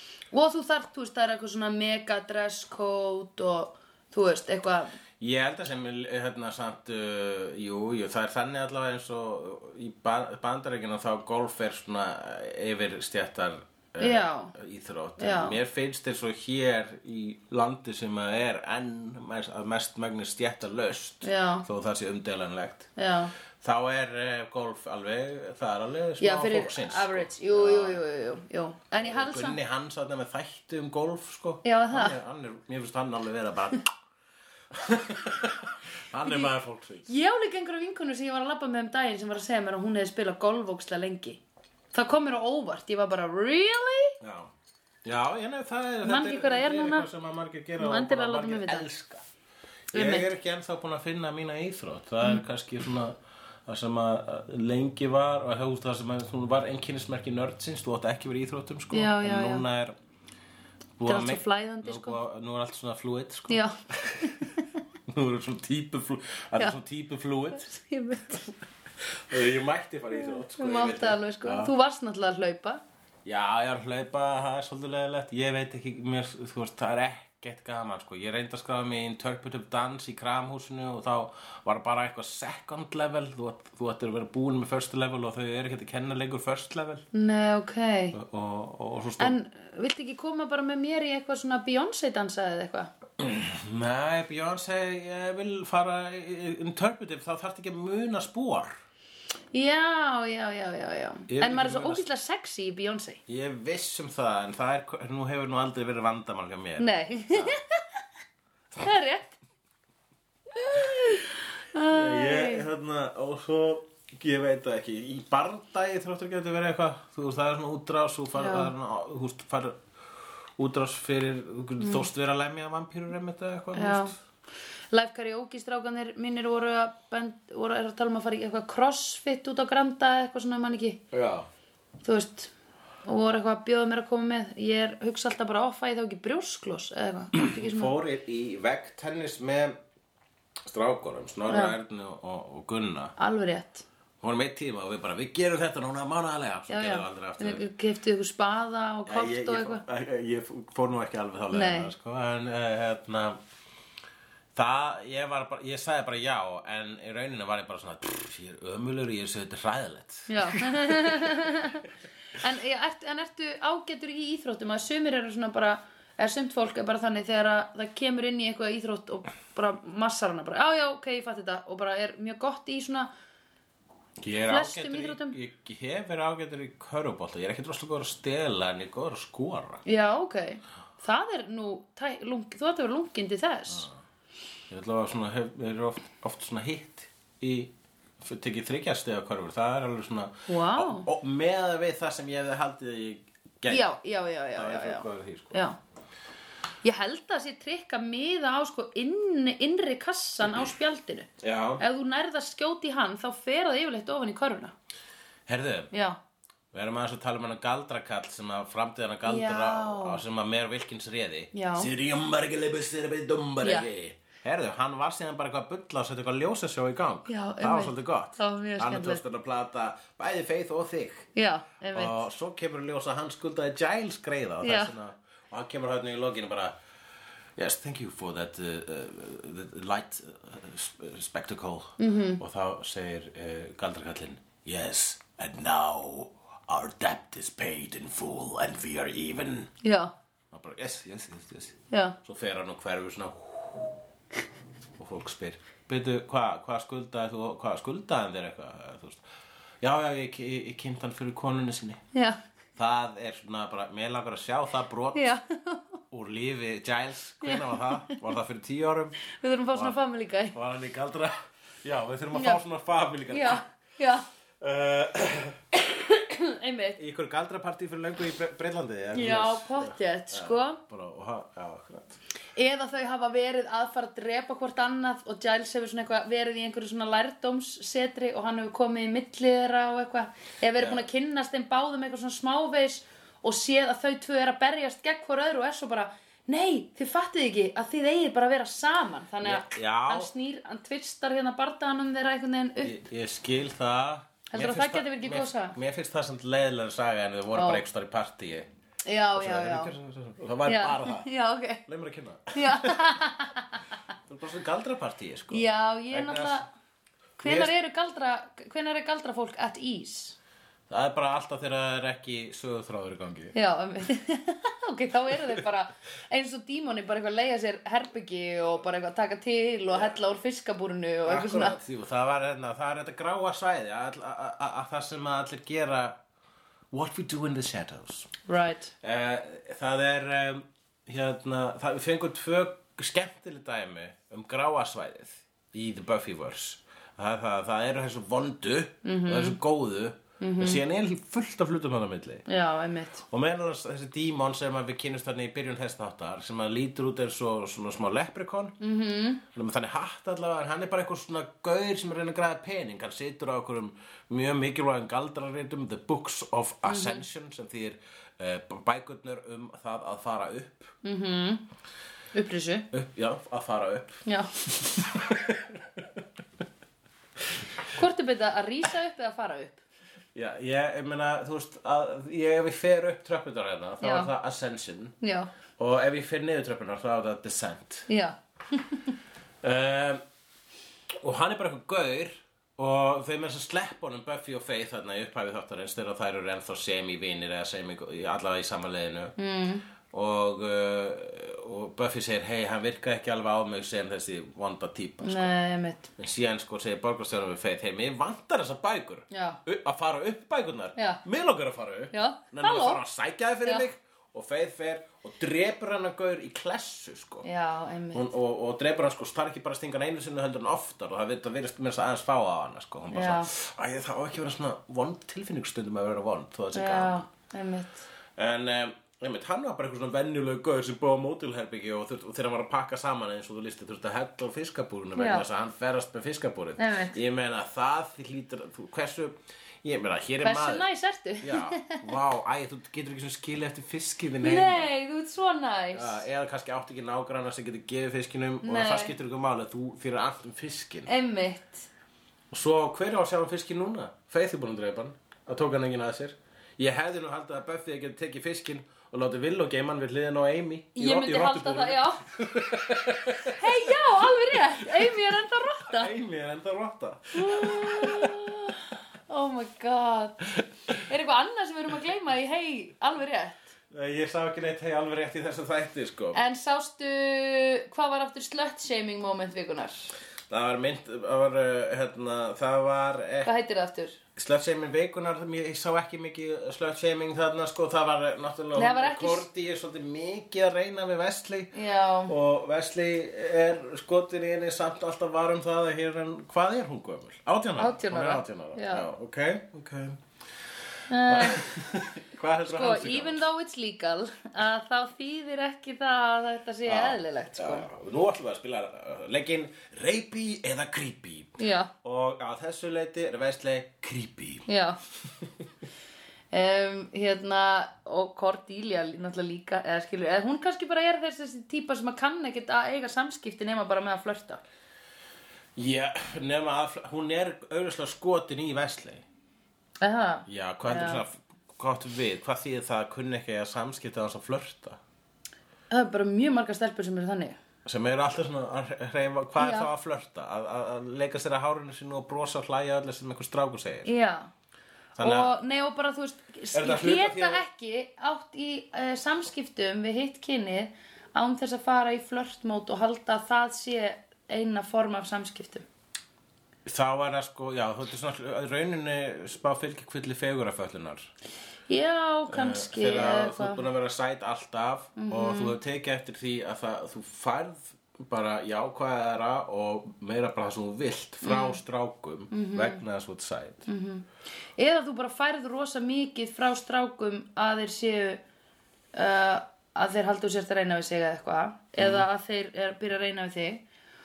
og þú þarft, þú veist, það er eitthvað svona mega dress code og þú veist, eitthvað Ég held að sem, hérna, samt, uh, jú, jú, það er þannig allavega eins og uh, í ba bandaríkina þá golf er svona yfir stjættar Já. íþrótt. Já. En Mér finnst þér svo hér í landi sem að er enn mest, að mest magnir stjættar löst, Já. þó það sé umdelanlegt. Já, Þá er uh, golf alveg, það er alveg smá já fyrir fólksins. sko. average Jú, jú, jú, jú, jú, jú. En ég held samt Gunni hann satt með þætti um golf sko. Já, það. hann er, hann er, Mér finnst hann alveg vera bara Hann er maður fólksins Ég á líka einhverja vinkunum sem ég var að labba með um daginn sem var að segja mér að hún hefði spilað golfvókslega lengi Það kom mér á óvart, ég var bara, really? Já, já ég nefn það er Man ekki þetta hvað það er núna. eitthvað sem að margir gera Nú, og endilega bara látum við margir vita. elska Einmitt. Mm. Ég er ekki ennþá búin að finna mína íþrótt Það er kannski svona það sem að lengi var og hefur það sem að þú var einkennismerki nördsins þú átt ekki verið í íþróttum sko Já, já, en já. núna er Þetta er allt svo flæðandi, sko. nú, nú er allt svona fluid sko Já, Nú er svona típu flu- Já. það er svona típu fluid ég veit Og Ég mætti fara í íþrótt sko, Þú ég veit mátt það. alveg sko, Já. þú varst náttúrulega að hlaupa Já, ég er að hlaupa, það er svolítið leðilegt Ég veit ekki, mér, þú veist, það er ekkert gaman sko. Ég reyndi að skrafa mig í interpretive dance í kramhúsinu og þá var bara eitthvað second level Þú, átt- þú ættir að vera búin með first level og þau eru ekki að kenna lengur first level Nei, ok Og, og, og svo stóð En viltu ekki koma bara með mér í eitthvað svona Beyoncé dansa eða eitthvað? Nei, Björnsei, ég vil fara í- í interpretive, þá þarf ekki að muna spór Já, já, já, já, já Ég er En maður er ekki svo að ógíslega sexy í Beyoncé Ég er viss um það, en það er, nú hefur nú aldrei verið vandamál hjá mér Nei Það er rétt ég, hérna, og svo ég veit það ekki, í bardagi þróttur getur verið eitthvað, þú veist, það er svona útrás og far, Já. það er svona, þú veist, far útrás fyrir, mm. þóst vera að lemja vampýrur einmitt eða eitthvað, þú Já veist Life karaoke strákanir mínir voru að, bend, voru er að tala um að fara í eitthvað crossfit út á granda eða eitthvað svona mann ekki Já, þú veist og voru eitthvað að bjóða mér að koma með ég er hugsa alltaf bara offa ég þá ekki brjóskloss eða eitthvað Ertu ekki svona- fór í, í veggtennis með strákunum, Snorra Erni og, og- og Gunna alveg rétt fórum eitt tíma og við bara, við gerum þetta núna mánaðalega, svo já, já, gerum við aldrei aftur keftu ykkur spaða og kort ég, ég, og eitthvað ég, ég, ég fór nú ekki alveg þá Nei. leiðina sko, en uh, hérna það, ég var bara, ég sagði bara já en í rauninu var ég bara svona pff, ég er ömulur, ég er svo þetta hræðilegt já en, ég, ert, en ertu ágætur í íþróttum að sumir eru svona bara er sumt fólk er bara þannig þegar að það kemur inn í eitthvað íþrótt og bara massar hana bara, já já ok ég fatt þetta og bara er mjög gott í svona ég er Flestum ágætur, íþróttum. í, ég, ég hef verið ágætur í körubólta, ég er ekki droslega góður að stela en ég er góður að skora já ok það er nú, tæ, lung, þú ætti að vera lungindi þess ég ætla að svona, hef, er oft, oft svona hitt í f- tekið þryggjast eða körfur, það er alveg svona Vá. og, og með við það sem ég hefði haldið að ég gæti já, já, já, já, það já, er já. fyrir góður í því sko já. Ég held að sé trikk að miða á sko inn, innri kassan á spjaldinu. sko. já. Ef þú nærð að skjóti hann þá fer það yfirleitt ofan í körfuna. Eh. Herðu, Já, Við erum aðeins að tala um hennar galdrakall sem að framtíðan að galdra Já. á sem að meir vilkins réði. Já. Sirjumbargi leipi, sirjumbargi, dumbargi. Herðu, hann var síðan bara eitthvað að bulla og setja eitthvað ljósasjó í gang. Já, það var einmitt. svolítið gott. Það var mjög Hann skemmtilegt. tókst hann að plata bæði Faith og þig. já, einmitt. Og svo kemur í ljós að hann skuldaði Giles greiða og Já. þess vegna. Og hann kemur hérna í lokinu bara Yes, thank you for that uh, uh, the light uh, sp- spectacle Mhm. -hmm. Og þá segir uh, galdrakallinn Yes, and now our debt is paid in full and we are even Já, Og bara, yes, yes, yes, yes já. Svo fer hann og hverfur svona og fólk spyr Byrju, hvað hva skuldaði þú, hvað skuldaði hann þér eitthvað þú veist? Já, já, ég, ég, ég kynnt hann fyrir konunni sinni Já, Það er svona bara, mér langar að sjá það brot já. úr lífi Giles, hvenær var það? Var það fyrir tíu árum? Við þurfum að fá svona family guy. Var hann í galdra? Já, við þurfum að Já. fá svona family guy. Já, já. uh, einmitt í ykkur galdrapartí fyrir löngu í Bre- Bretlandi eða já, svoleiðis. pottjett, sko bara, og ha- já, akkurat eða þau hafa verið að fara að drepa hvort annað og Giles hefur svona eitthvað verið í einhverju svona lærdómssetri og hann hefur komið í milli þeirra og eitthvað eða verið búin að kynnast þeim báðum eitthvað svona smávegis og séð að þau tvö er að berjast gegn hvort öðru og er svo bara nei, þið fattið ekki að þið eigið bara að vera saman þannig að Já. hann snýr, hann tvistar hérna bardaganum þeirra einhvern veginn upp ég, ég skil það Heldurðu Mér að finnst það geti verið ekki mér- góð saga? mér finnst það samt leiðilega saga en þau voru Ó. bara einhver starf í partíi já, já, já og það var já, bara það já, ok leið mér að kynna það já, er bara svona galdrapartíi sko já ég er Vegna náttúrulega hvenar eru galdra hvenar er galdrafólk at ease það er bara alltaf þegar það er ekki sögurþráður í gangi Já, einmitt. ok, þá eru þeir bara eins og dímoni bara eitthvað að leiða sér herbyggi og bara eitthvað að taka til og hella úr fiskabúrinu og eitthvað svona Akkurat, jú, það var hérna, það er þetta gráa svæði að, að, að, að það sem að allir gera What we do in the shadows Right, uh, Það er um, hérna, það, við fengum tvö skemmtileg dæmi um gráa svæðið í The Buffyverse Það, það, það eru þessu vondu Mhm. og þessu góðu en síðan er fullt af hlutum hann á milli já, einmitt og meðan þess- þessi dímon sem að við kynumst þarna í byrjun þessnáttar sem að lítur út eins og svona smá leprikon mm -hmm. þannig hatt allavega en hann er bara eitthvað svona gaur sem er að reyna að græða pening hann situr á okkurum mjög mikilvægum galdrarreitum The Books of Ascension sem þýr uh, bækurnar um það að fara upp, Upprisu, upp já, að fara upp já Hvort er betur að rísa upp eða fara upp? já, ég, ég meina, þú veist að, ég, ef ég fer upp tröppunar hérna þá Já. er það Ascension Já, og ef ég fer niður tröppunar þá er það Descent já, um, og hann er bara eitthvað gaur og þau með þess að sleppa honum Buffy og Faith þarna í upphæfi þáttarins þegar þær eru ennþá semi-vinir eða semi í- allavega í samanleginu mm. og, uh, og Buffy segir hei, hann virkaði ekki alveg á mig sem þessi vonda típa nei, einmitt en síðan sko segir borgarstjóðan við Faith hei, mér vantar þessa bækur Já, U að fara upp bækurnar Já. mig langar að fara upp Já, Nenni að halló. fara að sækja þið Já. fyrir mig og Faith fer og drepur hann að gaur í klessu sko já, einmitt hún, og, og drefur hann sko, það er ekki bara að stinga hann einu sinni heldur hann oftar og það virðist- virðist mér aðeins fá á hana sko, hún bara Já. svona, æ það á ekki að vera svona vond tilfinning stundum að vera vond, þó það sé gaman Já, einmitt en um, einmitt, hann var bara eitthvað svona venjulegu gaur sem búið á mótilherbyggi og, þurft, og þegar hann var að pakka saman eins og þú listi þurfti að hella á fiskabúrinu Já. vegna þess að hann ferast með fiskabúrin Einmitt. ég meina það hlýtur, þú, hversu ég meina, hér er Hversu maður næs ertu? Já, vá, æ, þú getur ekki svona skilið eftir fiskiðin Nei, þú ert svo næs Já, Uh, eða kannski átt ekki nágranna sem getur gefið fiskinum Nei. og það skiptir ykkur máli þú fyrir allt um fiskin Einmitt og svo hver á að sjá um fiskin núna? Faith er búin að dreipa hann það tók hann enginn að sér ég hefði nú haldið að Buffy að geta tekið fiskin og látið Will og geimann við hliðin á Amy í Ég rot- í myndi halda rottubúrinu. það, já Hei, já, alveg rétt Amy er enda rotta Amy er enda rotta Oh my god Er eitthvað annað sem við erum að gleyma í hei, alveg rétt Nei, ég sá ekki neitt hei alveg rétt í þessu þætti sko. En sástu, hvað var aftur slut-shaming moment vikunar? það var mynd það var, uh, hérna, það var ekki Hvað heitir það aftur? Slutshaming vikunar, mér- ég sá ekki mikið slutshaming þarna sko, það var eh, náttúrulega Nei, það var ekki- Korti er svolítið mikið að reyna við Vesli Já, og Vesli er skotin í henni samt alltaf var um það að hér en hvað er hún gömul? 18 ára? 18 Hún er ára. 18 ára, Já. ok, ok. uh, Hvað heldur sko, hann sig even though it's legal að þá þýðir ekki það að þetta sé eðlilegt, sko Nú ætlum við að spila uh, legginn Reipi eða Creepy Já, og að þessu leiti er Vesli Creepy. já Um, hérna, og Cordelia náttúrulega líka, eða skilur, eða hún kannski bara er þess- þessi típa sem að kann ekkert að eiga samskipti nema bara með að flörta Já, nema að hún er auðvitað skotin í Vesli. Aha. Já, hvað heldur svona, hvað áttu við, hvað þýðir það að kunni ekki að samskipta þess að flörta? Það er bara mjög margar stelpur sem eru þannig Sem eru alltaf svona að hreyfa, Já. hvað er þá að flörta? Að, að, að leika sér að hárinu sínu og brosa og hlæja öllu sem einhver strákur segir. Já Þannig að, og nei og bara þú veist Er þetta hluti af því geta að- ekki átt í uh, samskiptum við hitt kynið án þess að fara í flörtmót og halda að það sé eina form af samskiptum þá er það sko, já, þú veitir svona, að rauninni spá fylgjikvilli feguraföllunar. já, kannski Eh, Þegar eða þú ert eitthvað. Mhm. búin að vera sæt alltaf og þú hefur tekið eftir því að það, þú færð bara jákvæðara og meira bara það sem hún vilt frá Mhm. strákum vegna þess út sæt mm -hmm. Eða þú bara færð rosa mikið frá strákum að þeir séu uh, að þeir haldu sérst að reyna við sig eða eitthvað eða að þeir er, byrja að reyna við þig